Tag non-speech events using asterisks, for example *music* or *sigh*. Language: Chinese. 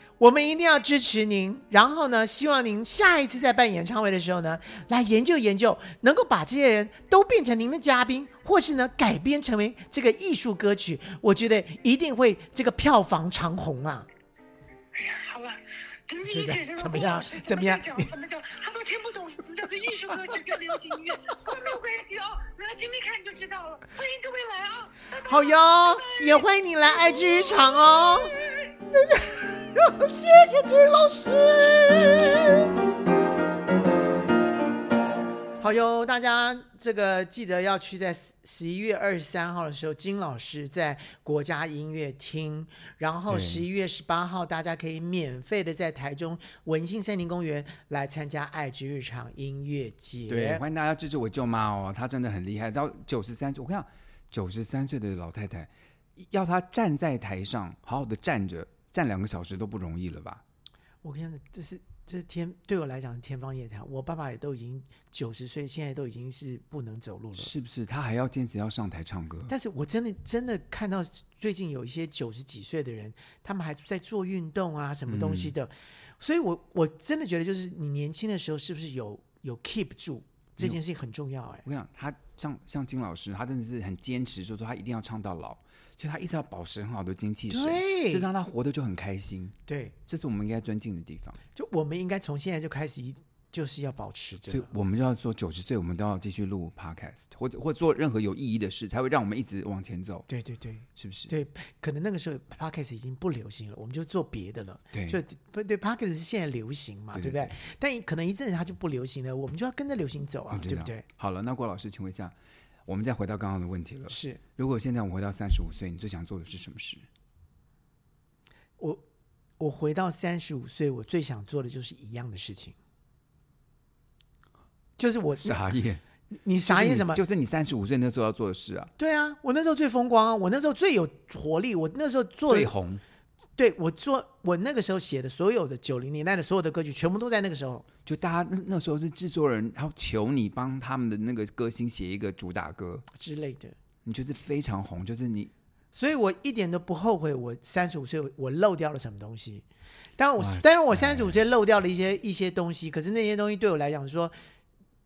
我们一定要支持您，然后呢，希望您下一次在办演唱会的时候呢，来研究研究，能够把这些人都变成您的嘉宾，或是呢改编成为这个艺术歌曲，我觉得一定会这个票房长红啊！哎呀，好了。你这个姐这 *laughs* 个怎么郭样老师怎么样讲怎么讲？他都听不懂什么叫做艺术歌曲跟流行音乐，不过没有关系哦，你来听听看你就知道了。欢迎各位来啊！拜拜好哟，也欢迎你来爱之日常哦。 *laughs* 谢谢金老师。好哟，大家这个记得要去在十一月二十三号的时候，金老师在国家音乐厅，然后对十一月十八号，大家可以免费的在台中文心森林公园来参加爱之日常音乐节。对，欢迎大家支持我舅妈哦，她真的很厉害，到九十三岁，我跟你讲，九十三岁的老太太，要她站在台上好好的站着，站两个小时都不容易了吧？我跟你讲，这是这是天对我来讲是天方夜谭。我爸爸也都已经九十岁，现在都已经是不能走路了。是不是？她还要坚持要上台唱歌？但是我真的真的看到最近有一些九十几岁的人，他们还在做运动啊，什么东西的，所以我我真的觉得，就是你年轻的时候是不是有有 keep 住这件事情很重要哎、我跟你讲，她像像金老师，她真的是很坚持，说说她一定要唱到老，所以她一直要保持很好的精气神，对这让她活得就很开心，对，这是我们应该尊敬的地方。就我们应该从现在就开始一就是要保持着所以。我们就要说九十岁，我们都要继续录 podcast，或者或做任何有意义的事，才会让我们一直往前走，对对对是不是？对，可能那个时候 podcast 已经不流行了，我们就做别的了。对就不对，podcast 是现在流行嘛，对对不对对？但可能一阵子它就不流行了，我们就要跟着流行走啊我，知对不道对？？好了，那郭老师，请问一下，我们再回到刚刚的问题了。是如果现在我们回到三十五岁，你最想做的是什么事？我我回到三十五岁，我最想做的就是一样的事情，就是我傻眼，你你傻眼什么？就是你三十五岁那时候要做的事啊，对啊，我那时候最风光啊，我那时候最有活力，我那时候做最红。对我做我那个时候写的所有的九零年代的所有的歌曲，全部都在那个时候。就大家那那时候是制作人，然后求你帮他们的那个歌星写一个主打歌，之类的，你就是非常红，就是你所以我一点都不后悔。我三十五岁，我漏掉了什么东西？当然我哇塞，当然我三十五岁漏掉了一些一些东西，可是那些东西对我来讲说，